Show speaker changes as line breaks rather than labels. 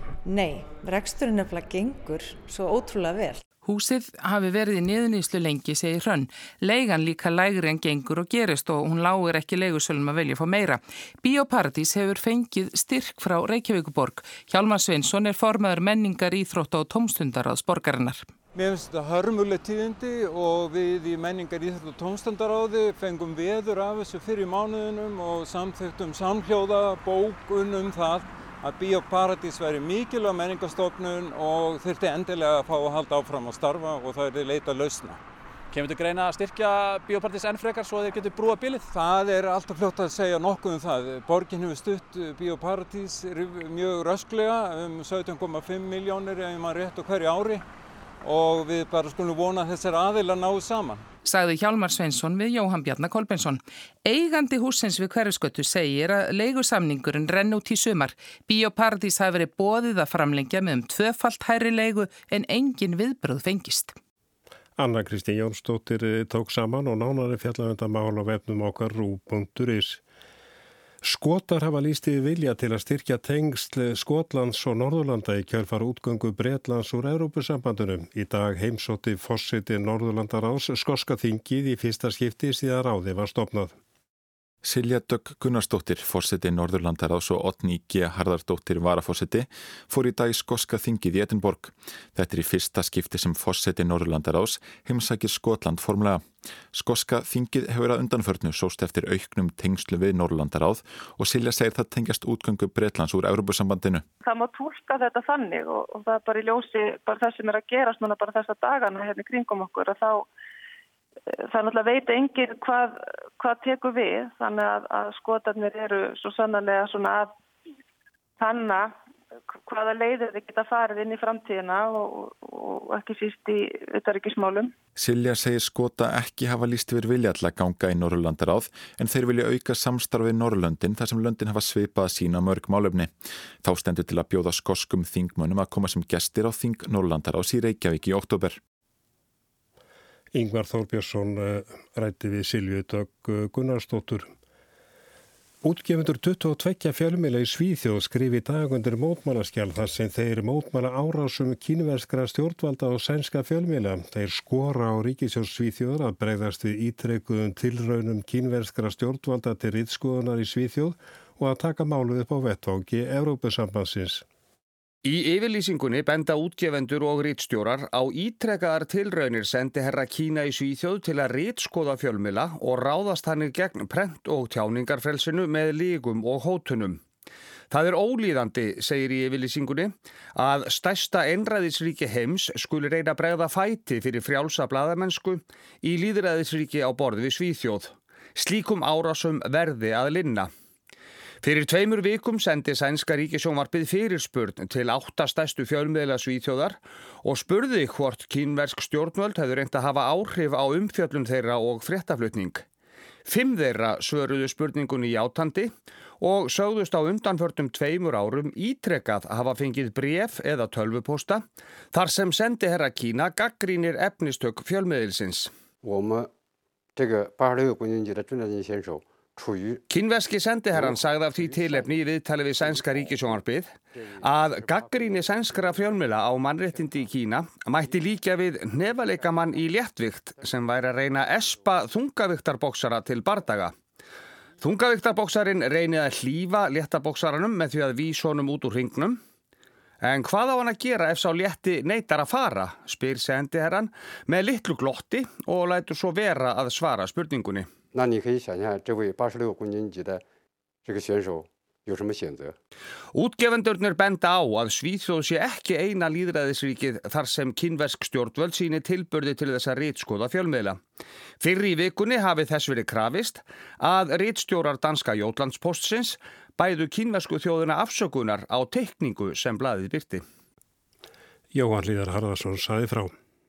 Nei, reksturinn nefnilega gengur svo ótrúlega vel.
Húsið hafi verið í niðuníslu lengi, segir Hrönn. Leigan líka lægri en gengur og gerist og hún lágur ekki leigursölum að velja að fá meira. Bíóparadís hefur fengið styrk frá Reykjavíkuborg. Hjalmar Sveinsson er formaður menningar, íþrótt og tómstundaráðs borgarinnar.
Mér finnst þetta hörmuleg tíðindi og við í menningar, íþrótt og tómstundaráði fengum veður af þessu fyrir mánuðinum og samþögtum samhljóða bókunum það að Bíóparadís væri mikilvæg menningarstofnun og þurfti endilega að fá að halda áfram að starfa og það er leita lausna.
Kemur þetta greina að styrkja Bíóparadís enn frekar svo að þeir getur brúa bilið?
Það er alltaf fljótt að segja nokkuð um það. Borgin hefur stutt Bíóparadís mjög rösklega um 17,5 miljónir ef maður rétt og hverju ári og við bara skulum vona að þessar aðila náðu saman
sagði Hjálmar Sveinsson við Jóhann Bjarnar Kolbensson. Eigandi húsins við hverjusgötu segir að leigusamningurinn renn út í sumar. Bíóparadís hafi verið bóðið að framlengja með um tvöfalt hæri leigu en engin viðbröð fengist.
Anna Kristi Jónsdóttir tók saman og nánari fjallafenda mál á vefnum okkar rú.is. Skotar hafa líst í vilja til að styrkja tengsl Skotlands og Norðurlanda í kjölfar útgöngu Breitlands úr Európusambandunum. Í dag heimsótti fórsiti Norðurlandaráðs skoska þingið í fyrsta skipti síðan ráði var stopnað.
Silja Dögg Gunnarsdóttir, fórseti Norðurlandaráðs og Otni G. Harðardóttir varafórseti, fór í dag skoska þingið í Edinborg. Þetta er í fyrsta skipti sem fórseti Norðurlandaráðs heimsækir Skotland formulega. Skoska þingið hefur að undanförnu sóst eftir auknum tengslu við Norðurlandaráð og Silja segir það tengjast útgöngu Breitlands úr Európusambandinu.
Það má tólka þetta þannig og, og það er bara í ljósi bara það sem er að gerast núna bara þessa dagana hérna kringum okkur að þá það er náttúrulega veit engir hvað, hvað tekur við þannig að, að skotarnir eru svo sannarlega svona að hanna hvaða leiðir þið geta farið inn í framtíðina og, og ekki síst í auðvaríkismálum.
Silja segir skota ekki hafa líst yfir vilja alltaf ganga í Norrlandaráð en þeir vilja auka samstarfið Norrlöndin þar sem löndin hafa svipað sína mörg málefni. Þá stendur til að bjóða skoskum þingmönum að koma sem gestir á þing Norrlandaráðs í Reykjavík í oktober.
Yngvar Þórbjörnsson eh, rætti við Dögg eh, Gunnarsdóttur. Útgefundur 22 fjölmila í Svíþjóð skrifi dagundir mótmálaskjál þar sem þeir mótmála árásum kínverskra stjórnvalda og sænska fjölmila. Þeir skora á Ríkisjós Svíþjóður að breyðast við ítrekkuðum tilraunum kínverskra stjórnvalda til rittskoðunar í Svíþjóð og að taka máluð upp á vettvangi Evrópusambansins.
Í yfirlýsingunni benda útgefendur og rítstjórar á ítrekkaðar tilraunir sendi herra Kína í Svíþjóð til að rítskoða fjölmila og ráðast hannir gegn prent og tjáningarfrelsinu með lígum og hótunum. Það er ólíðandi, segir í yfirlýsingunni, að stærsta einræðisríki heims skuli reyna bregða fæti fyrir frjálsa bladamennsku í líðræðisríki á borði við Svíþjóð. Slíkum árásum verði að linna. Fyrir tveimur vikum sendi Sænska ríkisjónvarpið fyrirspurn til áttastæstu fjölmiðla svíþjóðar og spurði hvort kínversk stjórnvöld hefur reynd að hafa áhrif á umfjöllum þeirra og fréttaflutning. Fimm þeirra svöruðu spurningunni í átandi og sögðust á undanförtum tveimur árum ítrekkað að hafa fengið bref eða tölvuposta þar sem sendi herra Kína gaggrínir efnistök fjölmiðilsins.
我们这个八十六个国经济的重要性选手。
Kynveski sendiherran sagði af því tilefni í viðtali við sænska ríkisjónarbið að gaggríni sænskara fjölmjöla á mannréttindi í Kína mætti líka við nefaleikamann í léttvikt sem væri að reyna espa þungaviktarboksara til bardaga. Þungaviktarboksarinn reynið að hlýfa léttaboksaranum með því að vísa honum út úr hringnum. En hvað á hann að gera ef sá létti neytar að fara, spyr sendiherran með litlu glotti og lætur svo vera að svara spurningunni.
那你可以想象这位八十六公斤级的这个选手。
Útgefendurnir benda á að Svíþjóð sé ekki eina líðræðisríkið þar sem kynversk stjórnvöld síni tilbörði til þess að rítskóða fjölmiðla. Fyrir í vikunni hafi þess verið krafist að rítstjórar danska Jótlandspostins bæðu kynversku þjóðuna afsökunar á teikningu sem blæði byrti.
Jóhann Líðar Harðarsson saði frá.